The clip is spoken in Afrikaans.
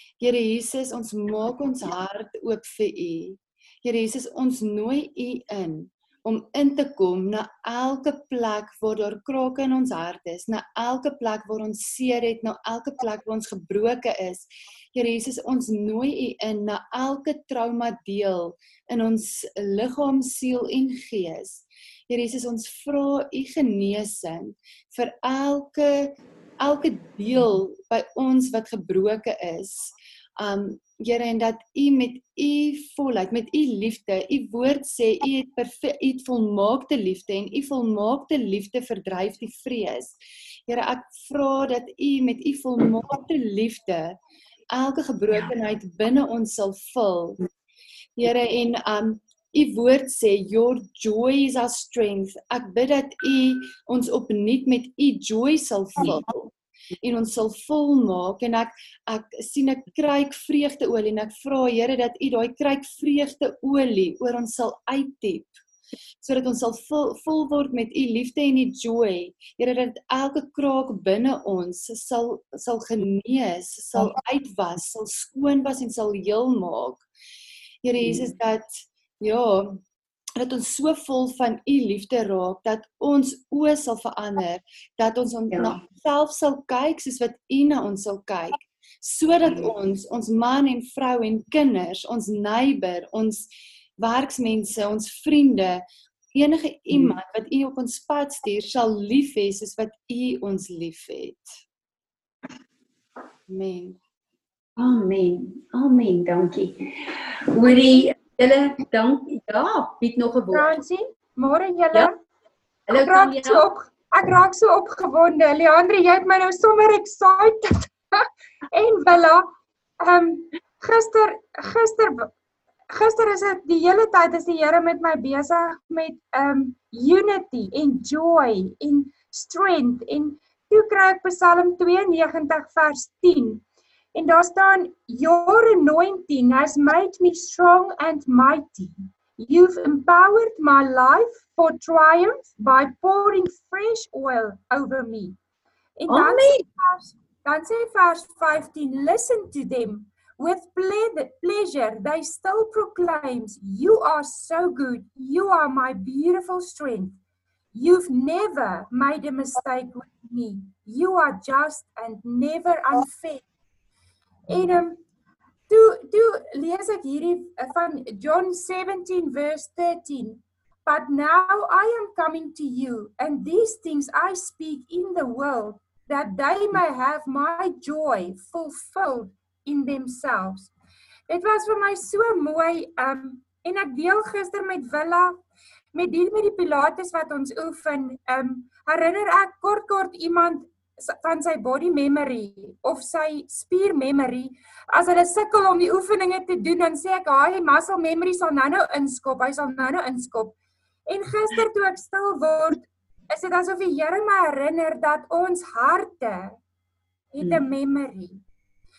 Here Jesus, ons maak ons hart oop vir u. Here Jesus, ons nooi u in om in te kom na elke plek waar daar krake in ons hart is, na elke plek waar ons seer het, na elke plek waar ons gebroke is. Here Jesus, ons nooi u in na elke trauma deel in ons liggaam, siel en gees. Here Jesus, ons vra u genesing vir elke elke deel by ons wat gebroke is. Um Here en dat u met u volheid, met u liefde, u woord sê u het perfek u het volmaakte liefde en u volmaakte liefde verdryf die vrees. Here, ek vra dat u met u volmaakte liefde elke gebrokenheid binne ons sal vul. Here en um U woord sê your joy is our strength. Ek bid dat U ons opnuut met U joy sal vul en ons sal volmaak en ek ek sien 'n kruik vreugdeolie en ek vra Here dat U daai kruik vreugdeolie oor ons sal uitdiep sodat ons sal vol, vol word met u liefde en u joy. Here dat elke kraak binne ons sal sal genees, sal uitwas, sal skoon was en sal heel maak. Here Jesus dat Ja, dat ons so vol van u liefde raak dat ons oë sal verander, dat ons ons ja. na self sal kyk soos wat u na ons sal kyk, sodat ja. ons ons man en vrou en kinders, ons neighbor, ons werksmense, ons vriende, enige hmm. iemand wat u op ons pad stuur, sal lief hê soos wat u ons liefhet. Amen. Amen. Amen. Dankie. Hoorie Julle dank ja, bied nog 'n woord. Fransie, môre julle. Ja. Hallo Tanya. So op, ek raak so opgewonde. Leandre, jy het my nou sommer excited. en Willa, ehm um, gister gister gister is dit die hele tyd is die Here met my besig met ehm um, unity en joy en strength en toe kry ek Psalm 92 vers 10 En daar staan your anointing has made me strong and mighty. You've empowered my life for triumph by pouring fresh oil over me. En dan sê vers dan sê vers 15 listen to them. With pleasure they still proclaims you are so good. You are my beautiful strength. You've never made a mistake with me. You are just and never unfair En um, toe toe lees ek hierdie uh, van John 17 verse 13. But now I am coming to you and these things I speak in the world that they may have my joy fulfilled in themselves. Dit was vir my so mooi um en ek deel gister met Willa met die met die pilates wat ons oefen. Um herinner ek kort kort iemand van sy body memory of sy spier memory as hulle sukkel om die oefeninge te doen dan sê ek haai muscle memory sal nou-nou inskop hy sal nou-nou inskop en gister toe ek stil word is dit asof die Here my herinner dat ons harte het 'n hmm. memory.